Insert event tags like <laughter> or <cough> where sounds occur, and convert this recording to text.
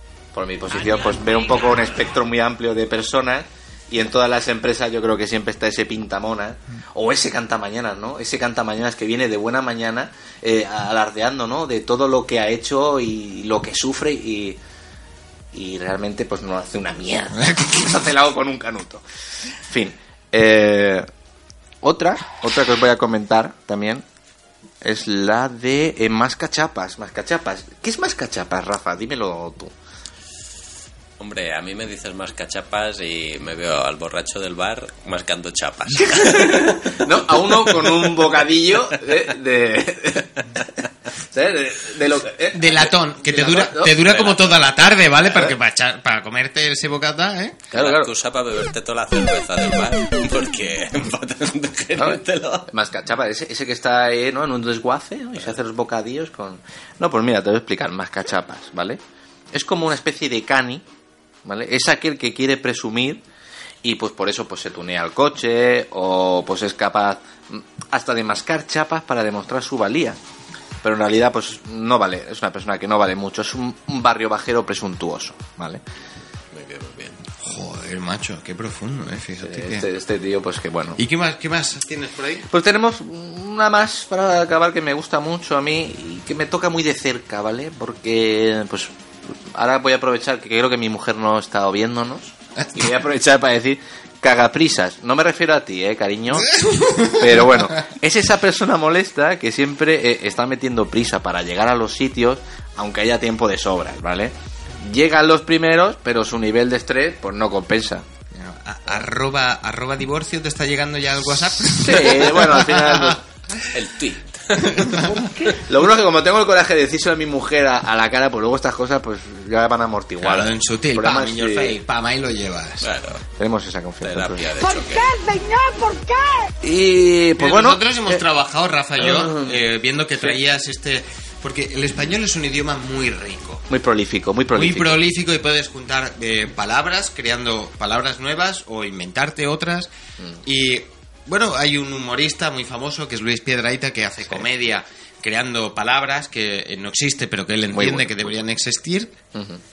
por mi posición pues veo un poco un espectro muy amplio de personas y en todas las empresas yo creo que siempre está ese pintamonas o ese cantamañanas, ¿no? Ese cantamañanas que viene de buena mañana eh, alardeando, ¿no? De todo lo que ha hecho y lo que sufre y, y realmente pues no hace una mierda. <laughs> Se hace el agua con un canuto. En fin, eh, otra, otra que os voy a comentar también es la de eh, mascachapas, mascachapas. ¿Qué es mascachapas, Rafa? Dímelo tú. Hombre, a mí me dices más cachapas y me veo al borracho del bar mascando chapas. <laughs> No, a uno con un bocadillo de... de, ¿sabes? de, de lo que- eh, De latón, que de te dura, ¿no? te dura como latón. toda la tarde, ¿vale? Para, echar- para comerte ese bocata, ¿eh? Claro, la claro. excusa para beberte toda la cerveza del bar. Porque <laughs> para digerírtelo. Mascachapa, ese, ese que está ahí, ¿no? En un desguace ¿no? y se hace los bocadillos con... No, pues mira, te voy a explicar. Mascachapas, ¿vale? Es como una especie de cani, ¿vale? Es aquel que quiere presumir y pues por eso pues se tunea el coche o pues es capaz mm, hasta de mascar chapas para demostrar su valía. Pero en realidad pues no vale, es una persona que no vale mucho, es un, un barrio bajero presuntuoso, ¿vale? Muy bien, muy bien. Joder, macho, qué profundo, ¿eh? Fíjate que... Este, este tío pues que bueno. ¿Y qué más, qué más tienes por ahí? Pues tenemos una más para acabar que me gusta mucho a mí y que me toca muy de cerca, ¿vale? Porque, pues, ahora voy a aprovechar que creo que mi mujer no está viéndonos y voy a aprovechar para decir cagaprisas. No me refiero a ti, ¿eh, cariño? Pero bueno, es esa persona molesta que siempre eh, está metiendo prisa para llegar a los sitios aunque haya tiempo de sobras, ¿vale? Llegan los primeros, pero su nivel de estrés pues no compensa. A- Arroba, arroba divorcio, ¿te está llegando ya el WhatsApp? Sí, bueno, al final... pues, El tweet. <laughs> Lo bueno es que como tengo el coraje de decírselo a mi mujer a, a la cara, pues luego estas cosas pues ya van amortiguadas. Claro, en sutil, pam, es in your que face, pam, ahí lo llevas. Claro. Tenemos esa confianza. ¿Por qué, señor? ¿Por qué? Y pues Pero bueno, nosotros hemos eh, trabajado, Rafa y yo, ah, eh, viendo que traías este... Porque el español es un idioma muy rico. muy prolífico, muy Muy prolífico. prolífico y puedes juntar eh, palabras, creando palabras nuevas o inventarte otras. Mm. Y bueno, hay un humorista muy famoso que es Luis Piedraita que hace comedia creando palabras que eh, no existe pero que él entiende bueno. que deberían existir.